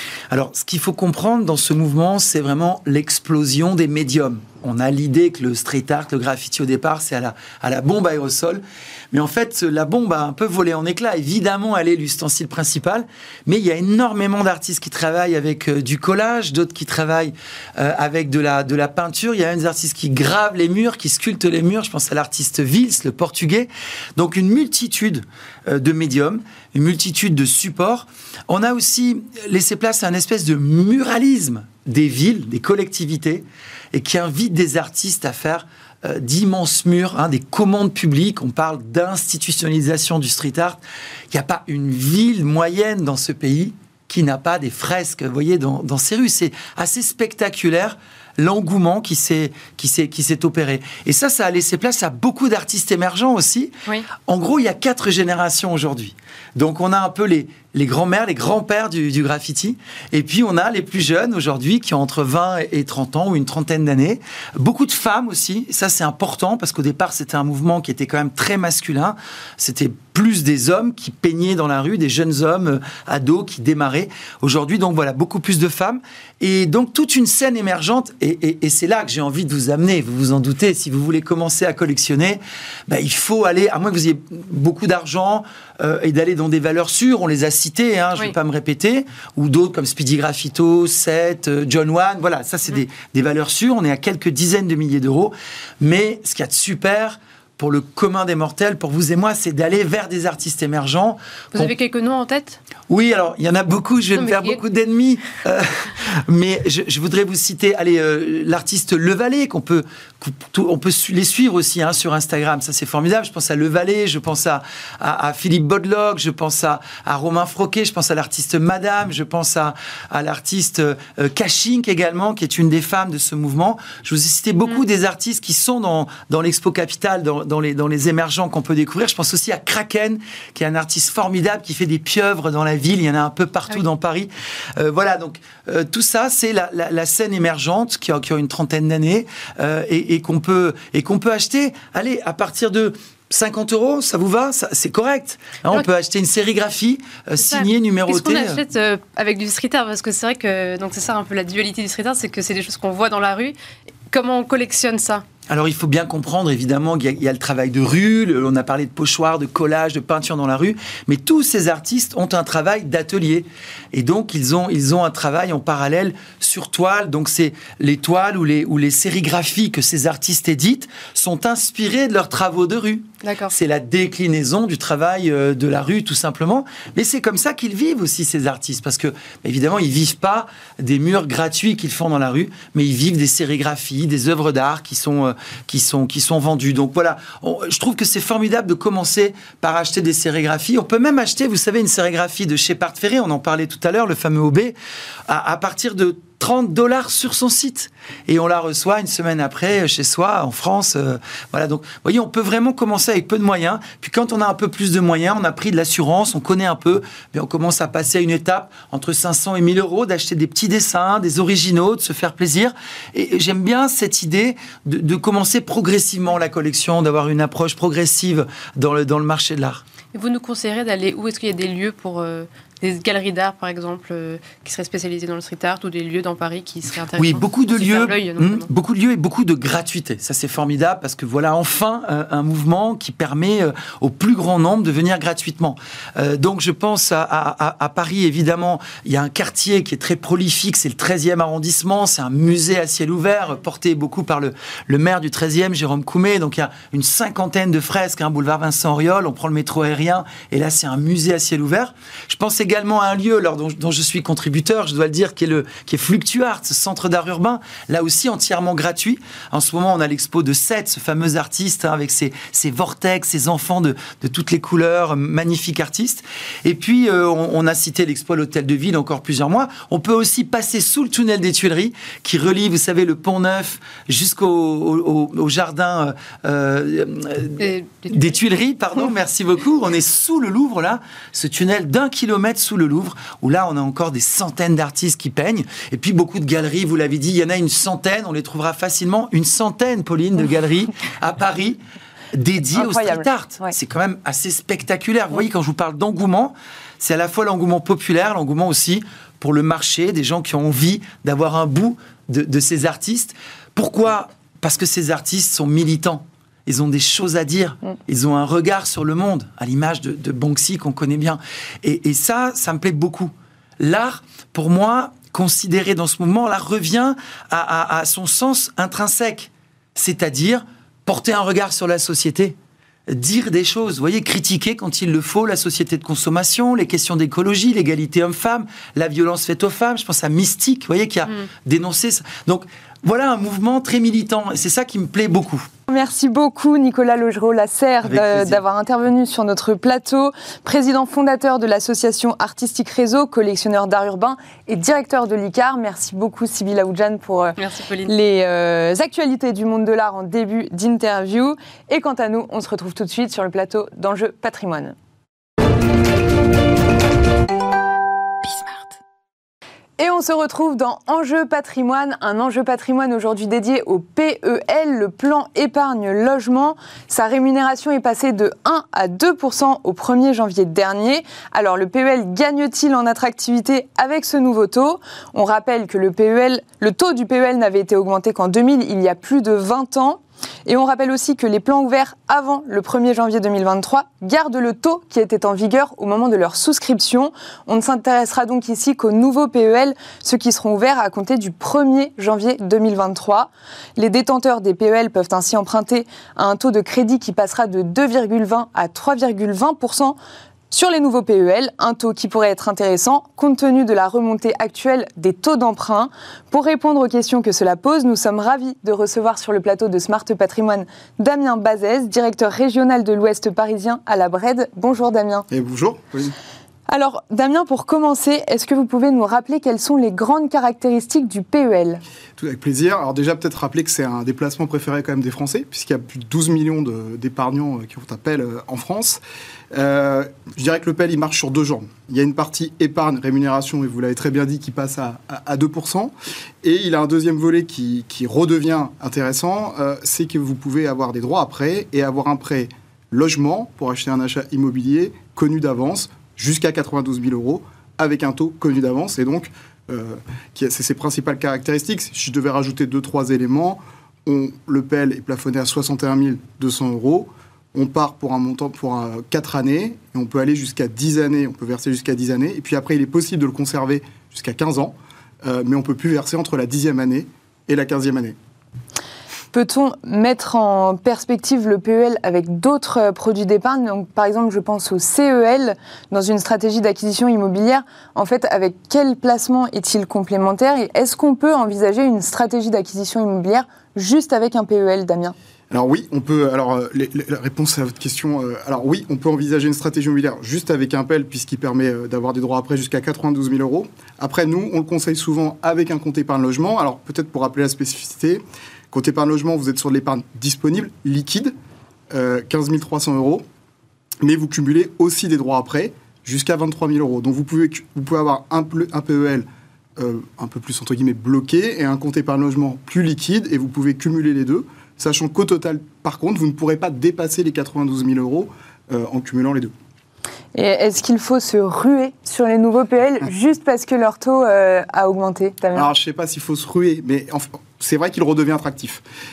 Alors, ce qu'il faut comprendre dans ce mouvement, c'est vraiment l'explosion des médiums. On a l'idée que le street art, le graffiti au départ, c'est à la, à la bombe aérosol. Mais en fait, la bombe a un peu volé en éclats. Évidemment, elle est l'ustensile principal, mais il y a énormément d'artistes qui travaillent avec euh, du collage, d'autres qui travaillent euh, avec de la, peinture. Il y a des artistes qui gravent les murs, qui sculptent les murs. Je pense à l'artiste Vils, le portugais. Donc une multitude euh, de médiums, une multitude de supports. On a aussi laissé place à un espèce de muralisme des villes, des collectivités, et qui invite des artistes à faire euh, d'immenses murs, hein, des commandes publiques. On parle d'institutionnalisation du street art. Il n'y a pas une ville moyenne dans ce pays qui n'a pas des fresques, vous voyez, dans, dans ces rues. C'est assez spectaculaire l'engouement qui s'est qui s'est qui s'est opéré. Et ça, ça a laissé place à beaucoup d'artistes émergents aussi. En gros, il y a quatre générations aujourd'hui. Donc, on a un peu les les grands-mères, les grands-pères du, graffiti. Et puis, on a les plus jeunes aujourd'hui qui ont entre 20 et 30 ans ou une trentaine d'années. Beaucoup de femmes aussi. Ça, c'est important parce qu'au départ, c'était un mouvement qui était quand même très masculin. C'était plus des hommes qui peignaient dans la rue, des jeunes hommes, euh, ados qui démarraient. Aujourd'hui, donc voilà, beaucoup plus de femmes. Et donc, toute une scène émergente. Et, c'est là que j'ai envie de vous amener. Vous vous en doutez, si vous voulez commencer à collectionner, bah, il faut aller, à moins que vous ayez beaucoup d'argent euh, et d'aller dans des valeurs sûres. On les a citées, hein, je ne vais pas me répéter. Ou d'autres comme Speedy Graffito, Seth, euh, John Wan. Voilà, ça, c'est mm. des, des valeurs sûres. On est à quelques dizaines de milliers d'euros. Mais ce qu'il y a de super, pour le commun des mortels, pour vous et moi, c'est d'aller vers des artistes émergents. Vous avez quelques noms en tête? Oui, alors il y en a beaucoup, je vais me faire beaucoup d'ennemis. Euh, mais je, voudrais vous citer allez, euh, l'artiste Levalet, qu'on peut, on peut les suivre aussi hein, sur Instagram, ça c'est formidable. Je pense à Levalet, je pense à, à, Philippe Bodlock, je pense à, à Romain Froquet, je pense à l'artiste Madame, je pense à, l'artiste euh, Kachink également, qui est une des femmes de ce mouvement. Je vous ai cité beaucoup mm. des artistes qui sont dans, dans l'Expo Capital, dans, dans les, dans les émergents qu'on peut découvrir. Je pense aussi à Kraken, qui est un artiste formidable, qui fait des pieuvres dans la ville. Il y en a un peu partout ah dans Paris. Euh, voilà, donc euh, tout ça, c'est la, la, scène émergente qui a, qui a une trentaine d'années euh, et, et qu'on peut, et qu'on peut acheter, allez, à partir de 50 euros, ça vous va? C'est correct. Hein, on peut acheter une sérigraphie signée, numérotée. Qu'est-ce qu'on achète avec du street art? Parce que c'est vrai que donc c'est ça un peu la dualité du street art, c'est que c'est des choses qu'on voit dans la rue. Comment on collectionne ça? Alors il faut bien comprendre évidemment qu'il y, a le travail de rue, on a parlé de pochoir, de collage, de peinture dans la rue, mais tous ces artistes ont un travail d'atelier et donc ils ont ils ont un travail en parallèle sur toile. Donc c'est les toiles ou les ou les sérigraphies que ces artistes éditent sont inspirées de leurs travaux de rue. C'est la déclinaison du travail euh, de la rue tout simplement, mais c'est comme ça qu'ils vivent aussi ces artistes parce que évidemment ils vivent pas des murs gratuits qu'ils font dans la rue, mais ils vivent des sérigraphies, des œuvres d'art qui sont euh, qui sont, qui sont vendus. Donc voilà, je trouve que c'est formidable de commencer par acheter des sérigraphies. On peut même acheter, vous savez, une sérigraphie de Shepard Ferré, on en parlait tout à l'heure, le fameux OB, à partir de 30 dollars sur son site. Et on la reçoit une semaine après chez soi, en France. Euh, voilà, donc, vous voyez, on peut vraiment commencer avec peu de moyens. Puis quand on a un peu plus de moyens, on a pris de l'assurance, on connaît un peu, mais on commence à passer à une étape entre 500 et 1000 euros, d'acheter des petits dessins, des originaux, de se faire plaisir. Et j'aime bien cette idée de, commencer progressivement la collection, d'avoir une approche progressive dans le, dans le marché de l'art. Vous nous conseillerez d'aller où? Est-ce qu'il y a des lieux pour euh, des galeries d'art, par exemple, euh, qui seraient spécialisées dans le street art ou des lieux dans Paris qui seraient intéressants Oui, beaucoup de lieux, hmm, beaucoup de lieux et beaucoup de gratuité. Ça, c'est formidable parce que voilà enfin euh, un mouvement qui permet euh, au plus grand nombre de venir gratuitement. donc, je pense à, à, Paris, évidemment, il y a un quartier qui est très prolifique, c'est le 13e arrondissement, c'est un musée à ciel ouvert, porté beaucoup par le, le maire du 13e, Jérôme Coumet. Donc, il y a une cinquantaine de fresques, un boulevard Vincent Auriol, on prend le métro aérien, et là, c'est un musée à ciel ouvert. Je pense également à un lieu dont, je suis contributeur, je dois le dire, qui est, le, qui est Fluctuart, ce centre d'art urbain, là aussi entièrement gratuit. En ce moment, on a l'expo de Seth, ce fameux artiste, hein, avec ses, ses, vortex, ses enfants de, de, toutes les couleurs, magnifique artiste. Et puis, euh, on, a cité l'expo à l'Hôtel de Ville encore plusieurs mois. On peut aussi passer sous le tunnel des Tuileries, qui relie, vous savez, le Pont Neuf jusqu'au au, jardin euh, euh, des Tuileries. Pardon, merci beaucoup. On est sous le Louvre, là, ce tunnel d'un kilomètre sous le Louvre où là, on a encore des centaines d'artistes qui peignent. Et puis, beaucoup de galeries, vous l'avez dit, il y en a une centaine, on les trouvera facilement, une centaine, Pauline, de galeries à Paris dédiées au street art. C'est quand même assez spectaculaire. Vous voyez, quand je vous parle d'engouement, c'est à la fois l'engouement populaire, l'engouement aussi pour le marché, des gens qui ont envie d'avoir un bout de, de ces artistes. Pourquoi? Parce que ces artistes sont militants ils ont des choses à dire, mm. ils ont un regard sur le monde, à l'image de, de Banksy qu'on connaît bien. Et, ça, ça me plaît beaucoup. L'art, pour moi, considéré dans ce mouvement, là, revient à, son sens intrinsèque, c'est-à-dire porter un regard sur la société dire des choses, vous voyez, critiquer quand il le faut la société de consommation, les questions d'écologie, l'égalité homme-femme, la violence faite aux femmes. Je pense à Mystique, vous voyez, qui a mm. dénoncé ça. Donc voilà un mouvement très militant et c'est ça qui me plaît beaucoup. Merci beaucoup Nicolas Logereau Lasserre d'avoir intervenu sur notre plateau, président fondateur de l'association Artistique Réseau, collectionneur d'art urbain et directeur de l'ICAR. Merci beaucoup Sybille Aoudjan pour euh, les euh, actualités du monde de l'art en début d'interview. Et quant à nous, on se retrouve tout de suite sur le plateau d'Enjeu Patrimoine. Et on se retrouve dans Enjeu patrimoine, un enjeu patrimoine aujourd'hui dédié au PEL, le plan épargne logement. Sa rémunération est passée de 1 à 2% au 1er janvier dernier. Alors le PEL gagne-t-il en attractivité avec ce nouveau taux? On rappelle que le PEL, le taux du PEL n'avait été augmenté qu'en 2000, il y a plus de 20 ans. Et on rappelle aussi que les plans ouverts avant le 1er janvier 2023 gardent le taux qui était en vigueur au moment de leur souscription. On ne s'intéressera donc ici qu'aux nouveaux PEL, ceux qui seront ouverts à compter du 1er janvier 2023. Les détenteurs des PEL peuvent ainsi emprunter à un taux de crédit qui passera de 2,20 à 3,20 sur les nouveaux PEL, un taux qui pourrait être intéressant compte tenu de la remontée actuelle des taux d'emprunt. Pour répondre aux questions que cela pose, nous sommes ravis de recevoir sur le plateau de Smart Patrimoine Damien Bazès, directeur régional de l'Ouest parisien à la BRED. Bonjour Damien. Et bonjour. Alors Damien, pour commencer, est-ce que vous pouvez nous rappeler quelles sont les grandes caractéristiques du PEL Tout avec plaisir. Alors déjà peut-être rappeler que c'est un déplacement préféré quand même des Français, puisqu'il y a plus de 12 millions d'épargnants euh, qui font appel euh, en France. Euh, je dirais que le PEL, il marche sur deux jambes. Il y a une partie épargne, rémunération, et vous l'avez très bien dit, qui passe à, 2%. Et il a un deuxième volet qui, redevient intéressant, c'est que vous pouvez avoir des droits à prêt et avoir un prêt logement pour acheter un achat immobilier connu d'avance jusqu'à 92 000 euros avec un taux connu d'avance. Et donc, euh, c'est ses principales caractéristiques. Si je devais rajouter deux, trois éléments, on, le PEL est plafonné à 61 200 euros. On part pour un montant pour 4 années et on peut aller jusqu'à 10 années, on peut verser jusqu'à 10 années. Et puis après, il est possible de le conserver jusqu'à 15 ans, euh, mais on peut plus verser entre la 10e année et la 15e année. Peut-on mettre en perspective le PEL avec d'autres euh, produits d'épargne? Par exemple, je pense au CEL dans une stratégie d'acquisition immobilière. En fait, avec quel placement est-il complémentaire? Est-ce qu'on peut envisager une stratégie d'acquisition immobilière juste avec un PEL, Damien? Alors oui, on peut. Alors euh, la réponse à votre question. Euh, alors oui, on peut envisager une stratégie immobilière juste avec un PEL puisqu'il permet d'avoir des droits après jusqu'à 92 000 euros. Après, nous, on le conseille souvent avec un compte épargne logement. Alors peut-être pour rappeler la spécificité, compte épargne logement, vous êtes sur de l'épargne disponible, liquide, 15 300 euros, mais vous cumulez aussi des droits après jusqu'à 23 000 euros. Donc vous pouvez vous pouvez avoir un, un PEL un peu plus entre guillemets bloqué et un compte épargne logement plus liquide et vous pouvez cumuler les deux sachant qu'au total, par contre, vous ne pourrez pas dépasser les 92 000 euros euh, en cumulant les deux. Et est-ce qu'il faut se ruer sur les nouveaux PL juste parce que leur taux euh, a augmenté Alors, je ne sais pas s'il faut se ruer, mais c'est vrai qu'il redevient attractif.